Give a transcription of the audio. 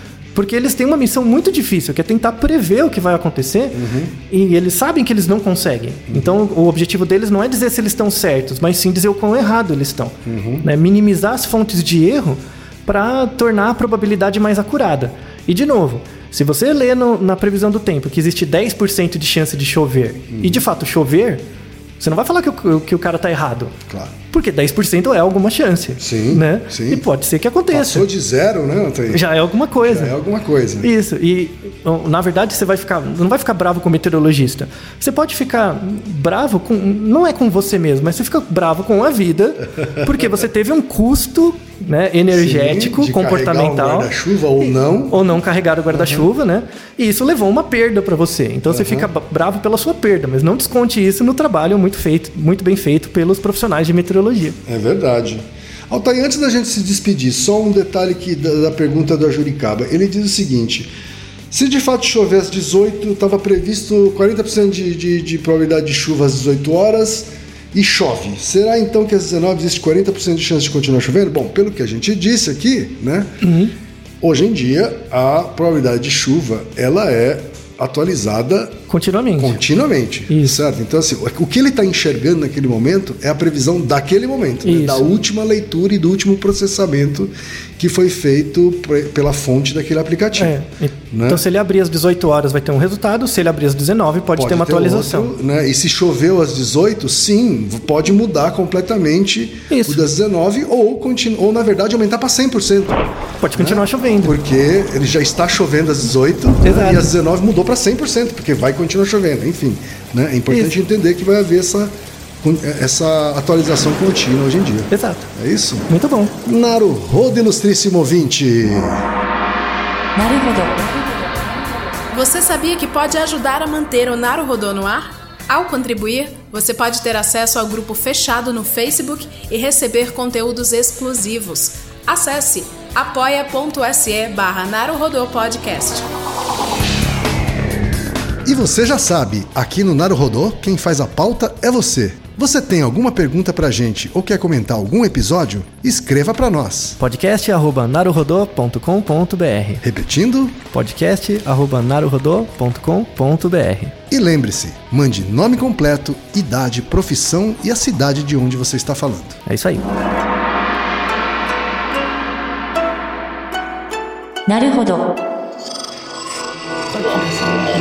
Porque eles têm uma missão muito difícil, que é tentar prever o que vai acontecer, e eles sabem que eles não conseguem. Então, o objetivo deles não é dizer se eles estão certos, mas sim dizer o quão errado eles estão. Né? Minimizar as fontes de erro para tornar a probabilidade mais acurada. E, de novo, se você lê no- na previsão do tempo que existe 10% de chance de chover, e de fato chover, você não vai falar que o, que o cara tá errado. Claro. Porque 10% é alguma chance. Sim, Né? sim. E pode ser que aconteça. Passou de zero, né, Antônio? Já é alguma coisa. Já é alguma coisa. Isso, e na verdade você vai ficar, não vai ficar bravo com o meteorologista. Você pode ficar bravo com, não é com você mesmo, mas você fica bravo com a vida, porque você teve um custo, né, energético, Sim, comportamental, um guarda-chuva ou não. ou não carregar o guarda-chuva, né? E isso levou uma perda para você. Então você fica bravo pela sua perda, mas não desconte isso no trabalho muito feito, muito bem feito pelos profissionais de meteorologia. É verdade. Altair, antes da gente se despedir, só um detalhe que, da, da pergunta do Ajuricaba. Ele diz o seguinte: se de fato chover às 18, estava previsto 40% de, de, de probabilidade de chuva às 18 horas e chove. Será então que às 19 existe 40% de chance de continuar chovendo? Bom, pelo que a gente disse aqui, né? Hoje em dia, a probabilidade de chuva ela é atualizada Continuamente. continuamente, Isso. certo? Então assim, o que ele está enxergando naquele momento é a previsão daquele momento, né? Da última leitura e do último processamento que foi feito pela fonte daquele aplicativo. É. E- Né? Então, se ele abrir às 18 horas, vai ter um resultado. Se ele abrir às 19, pode, ter uma atualização. outro, né? E se choveu às 18, sim, pode mudar completamente Isso. o das 19 ou, continu- ou na verdade aumentar para 100%. Pode continuar chovendo. Porque ele já está chovendo às 18 né? Exato. e às 19 mudou para 100%, porque vai continua chovendo. Enfim, né? é importante isso. entender que vai haver essa, é, essa atualização contínua hoje em dia. Exato. É isso? Muito bom. Naru Rodo Ilustríssimo Ouvinte. Você sabia que pode ajudar a manter o Naru Rodô no ar? Ao contribuir, você pode ter acesso ao grupo fechado no Facebook e receber conteúdos exclusivos. Acesse apoia.se barra Podcast. E você já sabe, aqui no Rodô, quem faz a pauta é você. Você tem alguma pergunta pra gente ou quer comentar algum episódio? Escreva pra nós. Podcast podcast@naruhodô.com.br. Repetindo? Podcast podcast@naruhodô.com.br. E lembre-se, mande nome completo, idade, profissão e a cidade de onde você está falando. É isso aí. なるほど。